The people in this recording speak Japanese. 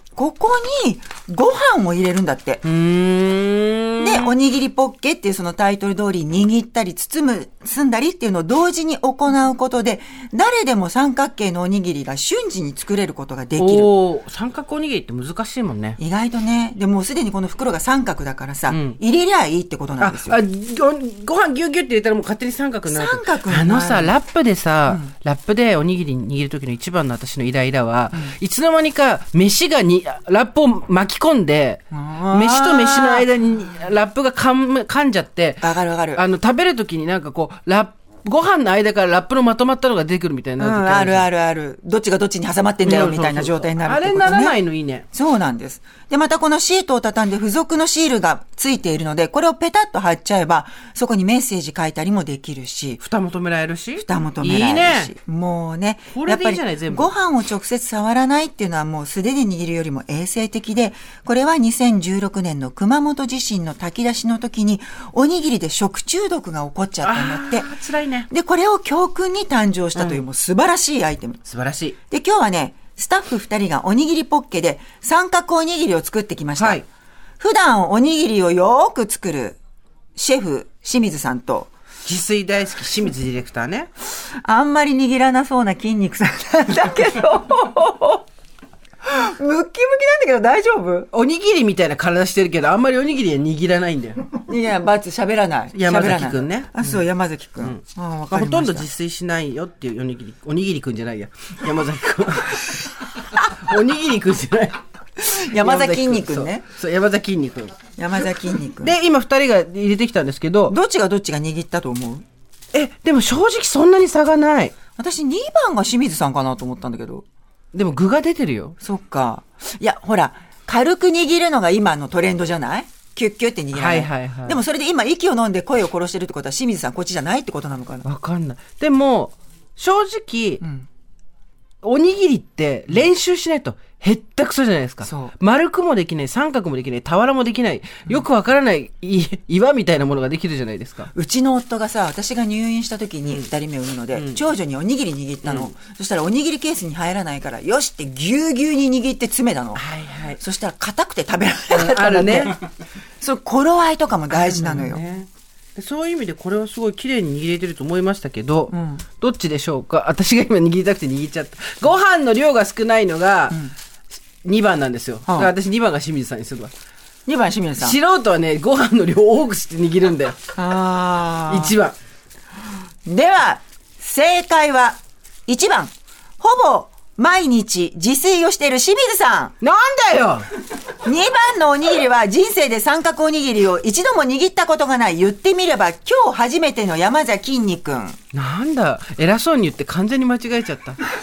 ここにご飯を入れるんだって。うーん。で、おにぎりポッケっていうそのタイトル通り握ったり包む、包んだりっていうのを同時に行うことで、誰でも三角形のおにぎりが瞬時に作れることができる。おー三角おにぎりって難しいもんね。意外とね、でもうすでにこの袋が三角だからさ、ん入れりゃいいってことなあんですよ。あごご飯ぎゅうぎゅうって入れたらもう勝手に三角になる三角になるあのさラップでさ、ラップでおにぎり握る時の一番の私のイライラは、いつの間にか飯がにラップを巻き込んであー飯と飯の間にラップが噛む噛んじゃってわかるわかる。あの食べる時になんかこうラップご飯の間からラップのまとまったのが出てくるみたいなう時ん、あじゃんるあるある。どっちがどっちに挟まってんだよみたいな状態になるってこと、ね。あれならないのいいね。そうなんです。で、またこのシートを畳んで付属のシールがついているので、これをペタッと貼っちゃえば、そこにメッセージ書いたりもできるし、蓋も止められるし。蓋も止められるし。いいね。もうね。これでいいじゃないやっ全ぱり部ご飯を直接触らないっていうのはもう素手で握るよりも衛生的で、これは2016年の熊本地震の炊き出しの時に、おにぎりで食中毒が起こっちゃったんだあって。ー辛いね。で、これを教訓に誕生したという、もう素晴らしいアイテム。素晴らしい。で、今日はね、スタッフ2人がおにぎりポッケで三角おにぎりを作ってきました。はい普段おにぎりをよーく作るシェフ清水さんと、自炊大好き清水ディレクターね。あんまり握らなそうな筋肉さんなんだけど、ムッキムキなんだけど大丈夫おにぎりみたいな体してるけど、あんまりおにぎりは握らないんだよ。いや、バツ喋らない。山崎喋らないくんねあ、そう、山崎くん。あーわかりほまとしたんど自炊しないよっていうおにぎり、おにぎりくんじゃないや。山崎くん。おにぎりくんじゃない。山崎筋肉ね。そう。そう、山崎筋肉。山崎筋肉。で、今二人が入れてきたんですけど、どっちがどっちが握ったと思うえ、でも正直そんなに差がない。私2番が清水さんかなと思ったんだけど。でも具が出てるよ。そっか。いや、ほら、軽く握るのが今のトレンドじゃないキュッキュッって握らない。はいはいはいでもそれで今息を飲んで声を殺してるってことは清水さんこっちじゃないってことなのかな。わかんない。でも、正直、んおにぎりって練習しないとへったくそじゃないですか。そう丸くもできない、三角もできない、俵もできない、よくわからないい岩みたいなものができるじゃないですか。うちの夫がさ、私が入院した時に二人目を産むので、長女におにぎり握ったの、そしたらおにぎりケースに入らないから、よしってぎゅうぎゅうに握って詰めたの。はいはい。そしたら硬くて食べられなかったあんだるって。ね。そう、頃合いとかも大事なのよ。ねでそういう意味でこれはすごい綺麗に握れてると思いましたけど、うんどっちでしょうか私が今握りたくて握っちゃったご飯の量が少ないのが2番なんですよ、はあだから私2番が清水さんにするわ2番清水さん。素人はねご飯の量を多くして握るん だよあ1番ーでは、正解は、1番。ほぼ、毎日自炊をしている清水さん。なんだよ2番のおにぎりは人生で三角おにぎりを一度も握ったことがない言ってみれば今日初めての山崎きんに君。なんだ偉そうに言って完全に間違えちゃった